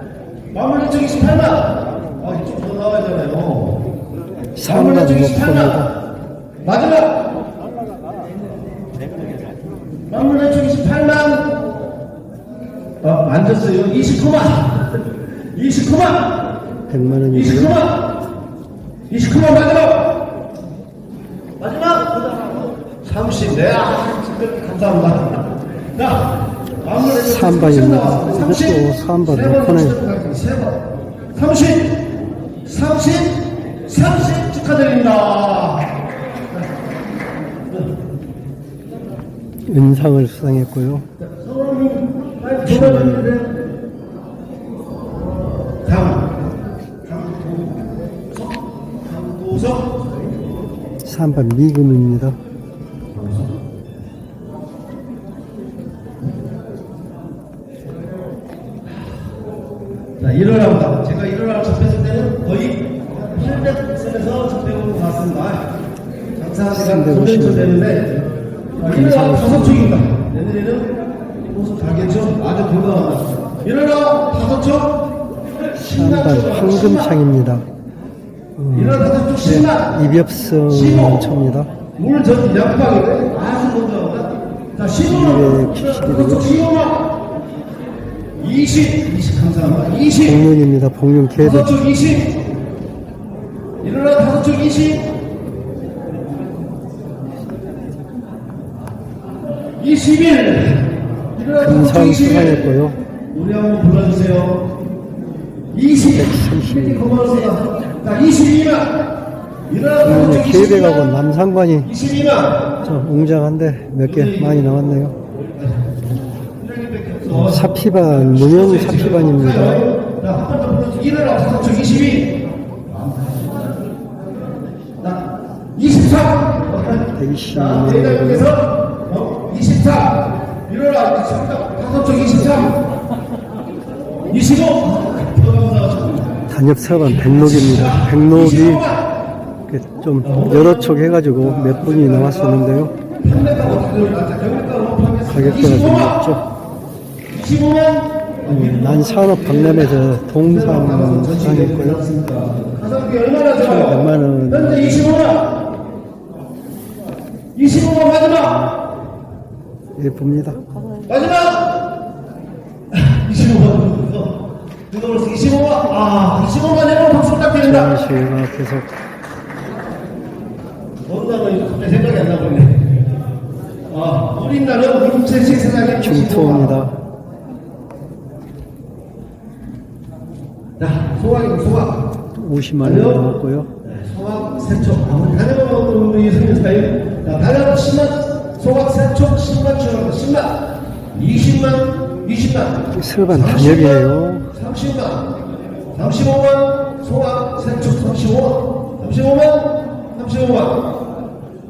내촉 28만. 아, 이쪽 더 나와야 되나요? 만물 3반 내촉 목표입니다. 28만. 마지막. 내촉 28만. 아, 만졌어요. 29만. 29만. 100만 원이고요. 29만! 29만 마지막! 마지막! 30. 네, 아, 진짜 감사합니다. 자, 마무리 삼반입니다. 이것도 삼반 높구나. 세 번. 30! 30! 30 축하드립니다. 은상을 수상했고요. 강도석 3번 미금입니다. 일어나다. 제가 일어나고 접했을 때는 거의 800선에서 접해온 것 같습니다. 장사가 350 9년 되는데, 일어나 다섯 축입니다. 내년에는 무슨 가겠죠? 아주 건강합니다. 일어나 다섯 축, 3번 황금창입니다. 일어나 다섯 축, 10만. 이벽성 초입니다. 물전 양방이래. 아주 건강합니다. 자, 15만. 네, 다섯 축, 15만. 20, 20 감사합니다. 20. 복륜입니다. 복륜 개대. 다섯 쪽 20. 일어나 다섯 쪽 20. 21. 일어나 다섯 쪽 금상 21. 수상했고요. 노래 한번 불러주세요. 20. 130. 이렇게 고마웠습니다. 자, 22만. 일어나 다섯 오늘 쪽 22만. 계백하고 남상관이 22만. 좀 웅장한데 몇 개 많이 나왔네요. 사피반, 무명 사피반입니다. 일어나 다섯 쪽 22. 자, 23. 자, 120. 대장님께서 어? 23. 일어나 23. 다섯 쪽 23. 25. 들어가면서 단엽 사반 백록입니다. 백록이 좀 여러 촉 해가지고 몇 분이 나왔었는데요. 가격대가 좀 25만. 높죠. 25만. 난 산업 박람회에서 동상 수상했고요. 가성비 얼마나 좋아요? 100만 원. 현재 25만. 25만 마지막. 예쁩니다. 마지막 25만 누가 25만 아 25만 내면 박수 부탁드립니다 전시회가 계속 뭔가는 이거 갑자기 생각이 안 나버리네 아 우리 나는 임채식 사장님 중투입니다. 자 소각입니다 소각 50만 원 나왔고요. 네, 소각 세촉 아, 단엽하고 우리 선생님 자 단엽 10만. 소각 세촉 10만 추가합니다 10만 20만 20만. 설반 단엽이에요. 30만, 35만, 소각, 세축 35만, 35만, 35만.